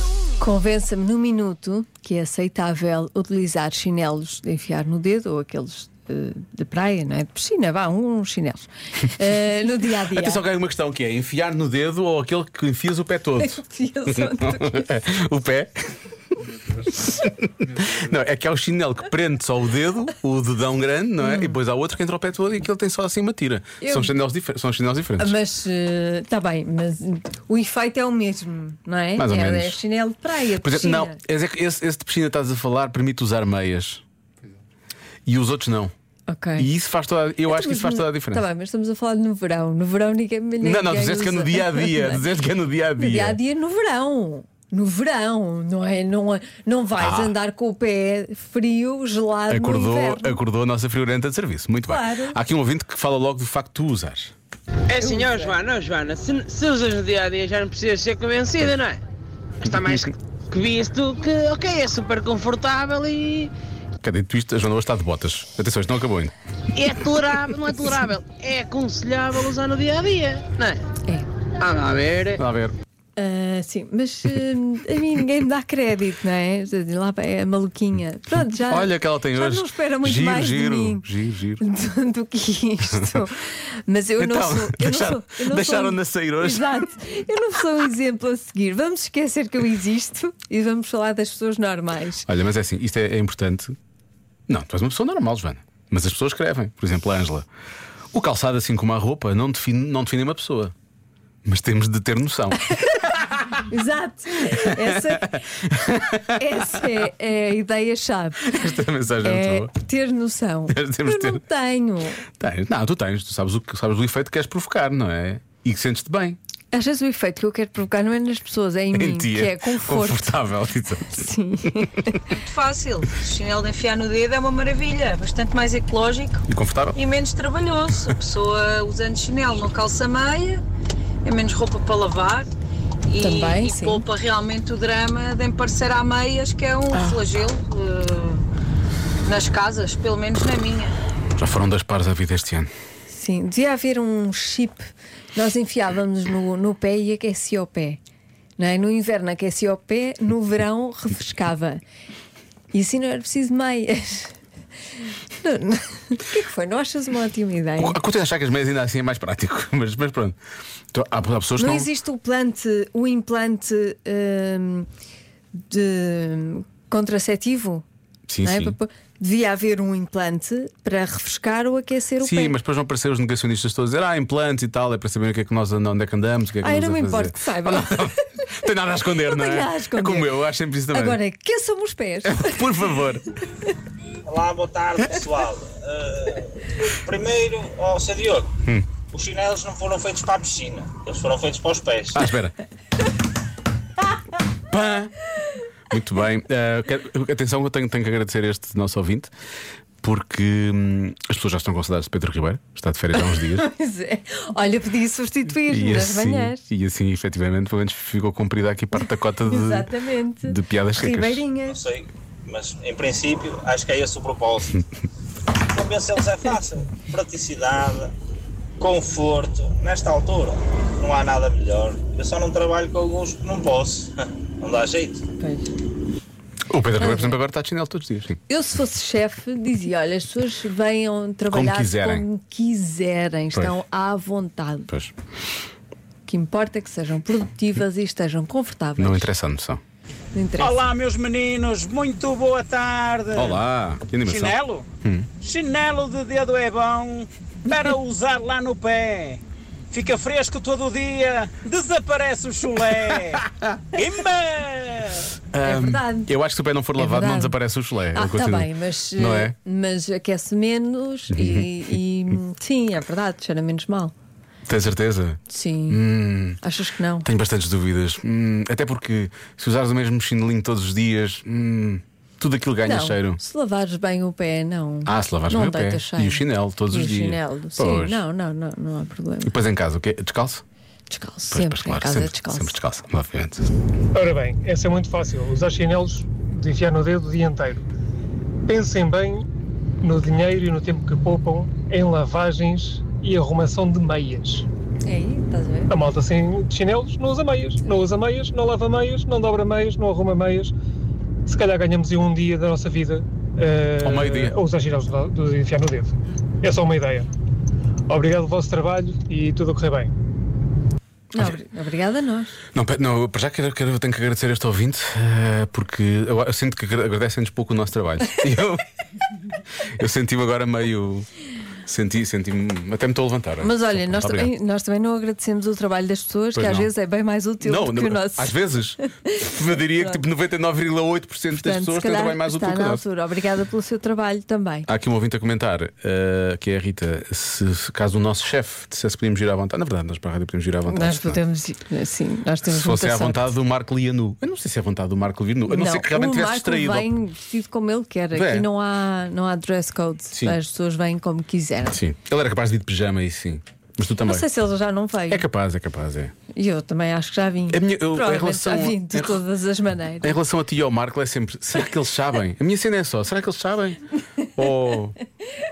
Convença-me num minuto que é aceitável utilizar chinelos de enfiar no dedo ou aqueles de, de praia, não é? De piscina, vá, uns chinelos. Eh, no dia a dia. Atenção que há uma questão que é enfiar no dedo ou aquele que enfias o pé todo. o pé. Não, é que há o chinelo que prende só o dedo, o dedão grande, não é? E depois há outro que entra o pé todo e aquele tem só assim uma tira. Hum. Eu- São, chinelos difer- são chinelos diferentes. Mas está bem, mas hum, o efeito é o mesmo, não é? Mais ou é, menos. é chinelo de praia. de Por exemplo, piscina. não, esse, é que- esse- esse de piscina que estás a falar permite usar meias. E os outros não. Ok. E isso faz toda a- Eu acho que isso faz toda a diferença. Está bem, É. Então, mas estamos a falar no verão. No verão ninguém me não, não, dizeste que é no dia a dia. Dizeste que é no dia a No dia a dia. dia no verão. No verão, não é? Não, não vais Ah. andar com o pé frio, gelado no Acordou, inverno. acordou a nossa friorenta de serviço. Muito bem. Claro. Há aqui um ouvinte que fala logo do facto de tu usares. É assim, ó Joana, ó Joana, se, se usas no dia a dia já não precisas ser convencida, não é? Está mais que que visto que, ok, é super confortável e Quer dizer, tu isto, a Joana hoje está de botas. Atenção, isto não acabou ainda. é tolerável, não é tolerável, é aconselhável usar no dia a dia, não é? É. Anda a ver. Vamos lá ver. Ah, sim, mas ah, a mim ninguém me dá crédito, não é? Lá vai a maluquinha. Pronto, já. Ah, Olha que ela tem já hoje. não espera muito giro, mais giro, de mim. giro, giro. do, do que isto. Mas eu não Então, sou. Eu não sou- eu não deixaram- sou- um deixaram-na sair hoje. Exato. Eu não sou um exemplo a seguir. Vamos esquecer que eu existo e vamos falar das pessoas normais. Olha, mas é assim, isto é, é importante. Não, tu és uma pessoa normal, Joana. Mas as pessoas escrevem. Por exemplo, a Ângela. O calçado, assim como a roupa, não define, não define uma pessoa. Mas temos de ter noção. Exato. Essa, essa é, é a ideia-chave. Esta mensagem é muito É boa. ter noção. Temos de eu ter. não tenho. Tens. Não, tu tens, tu sabes o, que- sabes o efeito que queres provocar, não é? E que sentes-te bem Às vezes o efeito que eu quero provocar não é nas pessoas, é em, em mim, ti. que é conforto. Confortável. exato. Sim. Muito fácil. Chinelo de enfiar no dedo é uma maravilha. Bastante mais ecológico E confortável? e menos trabalhoso. A pessoa usando chinelo não calça meia, é menos roupa para lavar. E, Também, e sim. poupa realmente o drama de emparecer a meias, que é um flagelo eh, nas casas, pelo menos na minha. Já foram dois pares a vida este ano. Sim, devia haver um chip. Nós enfiávamos no, no pé e aquecia o pé. Não é? No inverno aquecia o pé, no verão refrescava. E assim não era preciso meias. Não, não. O que é que foi? Não achas uma ótima ideia? A Continuo a achar que as meias ainda assim é mais prático, mas, mas pronto. Então, há, há pessoas que Não não. existe o plante, o implante hum, de contraceptivo? Sim, não é? sim. Para pôr- Devia haver um implante para refrescar ou aquecer o Sim, pé. mas depois vão aparecer os negacionistas todos a dizer ah, implantes e tal, é para saber o que é que nós andamos, onde é que andamos, o que é que Ai, andamos Ah, não me a fazer. importa que saiba. Ah, não, não. Tem nada a esconder, Não não, é? tenho nada a esconder. É como eu, eu acho sempre isso também. Agora, que somos os pés? Por favor. Olá, boa tarde pessoal. Uh, primeiro, ao Sr. Diogo, os chinelos não foram feitos para a piscina, eles foram feitos para os pés. Ah, espera. Pá. Muito bem. Ah, quero- atenção, eu tenho, tenho que agradecer este nosso ouvinte, porque hum, as pessoas já estão com saudades de Pedro Ribeiro, está de férias há uns dias. Pois é. Olha, podia substituir-me E das assim, manhãs. e assim, efetivamente, pelo menos ficou cumprida aqui parte da cota de, Exatamente. de piadas secas. Não Ribeirinhas. sei, mas em princípio acho que é esse o propósito. Convencê-los é fácil. Praticidade, conforto, nesta altura não há nada melhor. Eu só não trabalho com alguns que não posso. Não dá jeito. O Pedro Ribeiro, por exemplo, agora está de chinelo todos os dias. Sim. Eu, se fosse chefe, dizia: olha, as pessoas venham trabalhar quiserem. como quiserem, Pois. estão à vontade. Pois, O que importa é que sejam produtivas e estejam confortáveis. não interessa a noção. Não interessa. Olá, meus meninos, muito boa tarde. Olá, que animação. Chinelo? Chinelo de dedo é bom para usar lá no pé. Fica fresco todo o dia, desaparece o chulé. Imba! É Ahm, verdade. Eu acho que se o pé não for É lavado, não verdade. desaparece o Ah, chulé. Ele está É, continua. bem, mas, Não eh, é? mas aquece menos e, e, sim, é verdade, cheira menos mal. Tens certeza? Sim. Hum. Achas que não? Tenho bastantes dúvidas. Hum, até porque se usares o mesmo chinelinho todos os dias, hum, tudo aquilo ganha não. cheiro. Se lavares bem o pé, não. Ah, se lavares não bem o deita pé. cheiro. E o chinelo todos E os o dias. chinelo, sim. Pois. Não, não, não, não há problema. E depois em casa, o quê? Descalço? Descalço, Pois, sempre. pois, claro, em casa sempre, descalço. sempre descalço, obviamente. Ora bem, essa é muito fácil. Usar chinelos de enfiar no dedo o dia inteiro. Pensem bem no dinheiro e no tempo que poupam em lavagens e arrumação de meias. É Aí, estás a ver? A malta sem chinelos não usa meias, não usa meias, não lava meias, não dobra meias, não arruma meias. Se calhar ganhamos aí um dia da nossa vida eh, Ao meio-dia. a usar chinelos de, de enfiar no dedo. É só uma ideia. Obrigado pelo vosso trabalho e tudo a correr bem. Não, obri- obrigada a nós. Não, pe- não, eu para já quero, quero, tenho que agradecer este ouvinte, eh, porque eu, eu sinto que agra- agradecem-nos pouco o nosso trabalho. E eu eu senti-me agora meio. Senti, senti-me. Até me estou a levantar. Mas olha, nós Obrigado. também, nós também não agradecemos o trabalho das pessoas, Pois que às não. vezes é bem mais útil Não, do que o não, nosso. às vezes. Eu diria que tipo 99,8% das Portanto, se pessoas têm um calhar trabalho mais útil está que o na nosso. altura. Obrigada pelo seu trabalho também. Há aqui um ouvinte a comentar, eh, que é a Rita, se, se caso o nosso chefe dissesse que podíamos girar à vontade. Na verdade, nós para a rádio podemos girar à vontade. Nós se não. é? podemos, eh, sim, nós temos Se fosse muita à sorte. vontade do Marco lia nu. Eu não sei se é à vontade do Marco lia nu. A não, ser que realmente o tivesse Marco distraído. um vem vestido como ele quer. Aqui É. não há, não há dress code. Sim. As pessoas vêm como quiserem. Sim, ele era capaz de ir de pijama e sim. Mas tu Não também. sei se ele já não veio. É capaz, é capaz, é. E eu também acho que já vim. A minha- eu- em Provavelmente relação- já vim de em- todas as maneiras. Em relação a ti e ao Marco, é sempre: será que eles sabem? A minha cena é só: será que eles sabem? Ou